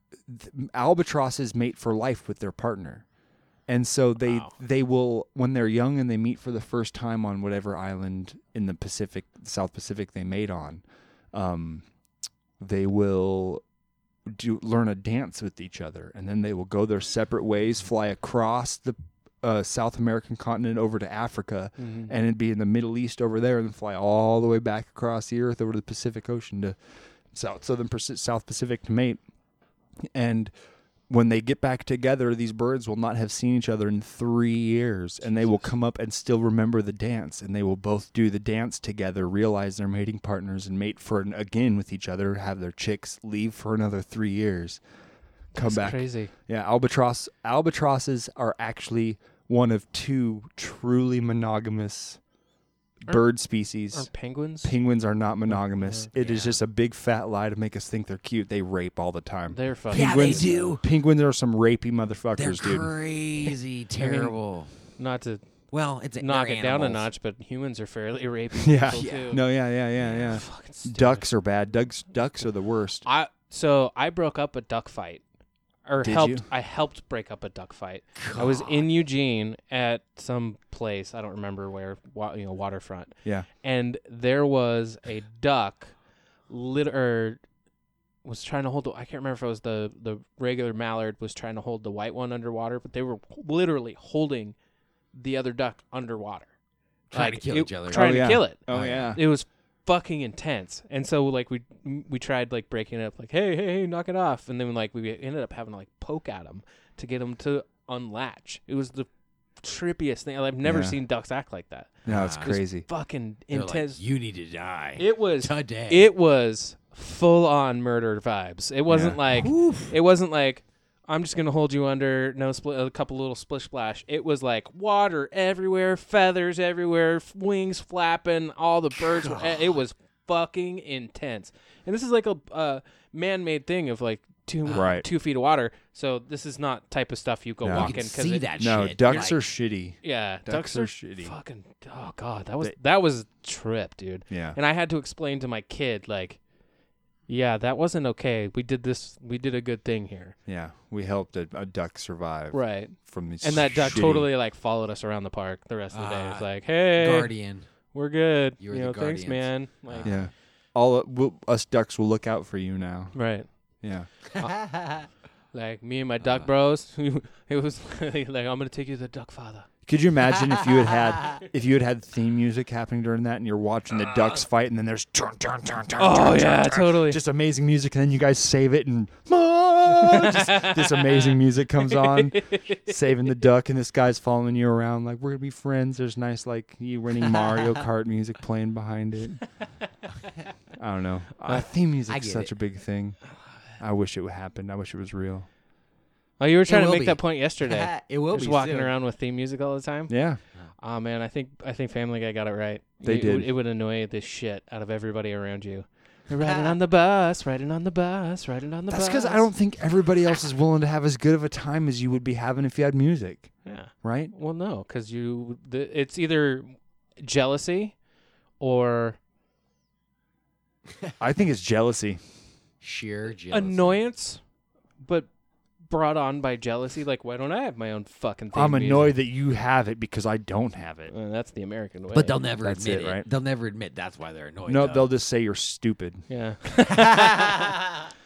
th- albatrosses mate for life with their partner and so they they will when they're young and they meet for the first time on whatever island in the pacific south pacific they mate on um they will do learn a dance with each other and then they will go their separate ways fly across the uh, South American continent over to Africa and it'd be in the Middle East over there and then fly all the way back across the earth over to the Pacific Ocean to South Southern Paci- South Pacific to mate and when they get back together these birds will not have seen each other in 3 years and they will come up and still remember the dance and they will both do the dance together realize their mating partners and mate for an, again with each other have their chicks leave for another 3 years Come That's back. crazy. Yeah, albatross albatrosses are actually one of two truly monogamous Aren't- bird species. aren't penguins? Penguins are not monogamous. It is just a big fat lie to make us think they're cute. They rape all the time. They're fucking- Yeah, they penguins, do. Penguins are some rapey motherfuckers, dude. Crazy, I mean, terrible. not to well, it's they're knock it down a animals. notch, but humans are fairly rapey. Yeah. people, Too. No, yeah, yeah, yeah, yeah. Ducks are bad. Ducks ducks are the worst. I so I broke up a duck fight, or Did helped. you? I helped break up a duck fight. I was in Eugene at some place I don't remember where, wa- you know, waterfront. Yeah. and there was a duck, lit or was trying to hold. The, I can't remember if it was the the regular mallard was trying to hold the white one underwater, but they were literally holding the other duck underwater, Trying to kill each other. trying Oh, to yeah. kill it. Oh, Oh, yeah. it was fucking intense. And so like we we tried like breaking it up, like hey hey hey, knock it off, and then like we ended up having to like poke at him to get him to unlatch. It was the trippiest thing. I've never Yeah. seen ducks act like that. No, it's It was crazy. fucking They're like, intense. you need to die. It was today. It was full on murder vibes. It wasn't Yeah. like it wasn't like I'm just gonna hold you under no split a couple little splish splash. It was like water everywhere, feathers everywhere, f- wings flapping. All the birds. Were, eh, it was fucking intense. And this is like a uh, man-made thing of like two Right. two feet of water. So this is not type of stuff you go No. You walking can because see it, that No, shit. ducks You're are like- shitty. Yeah, Ducks are shitty. Fucking oh god, that was They- that was a trip, dude. Yeah. And I had to explain to my kid like, yeah, that wasn't okay. We did this. We did a good thing here. Yeah, we helped a, a duck survive. Right. From these and that duck shitty- totally like followed us around the park the rest of the day. It Ah, was like, hey, Guardian. we're good. You You, were the know, thanks, guardians. man. Like, Yeah. All we'll, us ducks will look out for you now. Right. Yeah. uh, like me and my Ah. duck bros. it was like, I'm gonna take you to the duck father. Could you imagine if you had had if you had had theme music happening during that, and you're watching the ducks fight, and then there's turn, turn, turn, turn. Uh. Oh, turn, yeah, turn, turn, totally. Just amazing music, and then you guys save it, and "Mom," just, this amazing music comes on, saving the duck, and this guy's following you around like we're gonna be friends. There's nice like you winning Mario Kart music playing behind it. I don't know. Uh, theme I music's get such it. a big thing. I wish it happened. I wish it was real. Oh, you were It trying to will make be. that point yesterday. It will Just be walking soon. around with theme music all the time. Yeah. Oh man, I think I think Family Guy got it right. They it, did. Would, it would annoy the shit out of everybody around you. They're riding on the bus, riding on the bus, riding on the That's bus. because I don't think everybody else is willing to have as good of a time as you would be having if you had music. Yeah. Right? Well, no, because you the, it's either jealousy or I think it's jealousy. Sheer jealousy. annoyance, but brought on by jealousy. Like, why don't I have my own fucking? Theme I'm music? annoyed that you have it because I don't have it. Uh, that's the American way. But they'll never That's admit it, it, right? They'll never admit that's why they're annoyed. no, uh, though. they'll just say you're stupid. Yeah.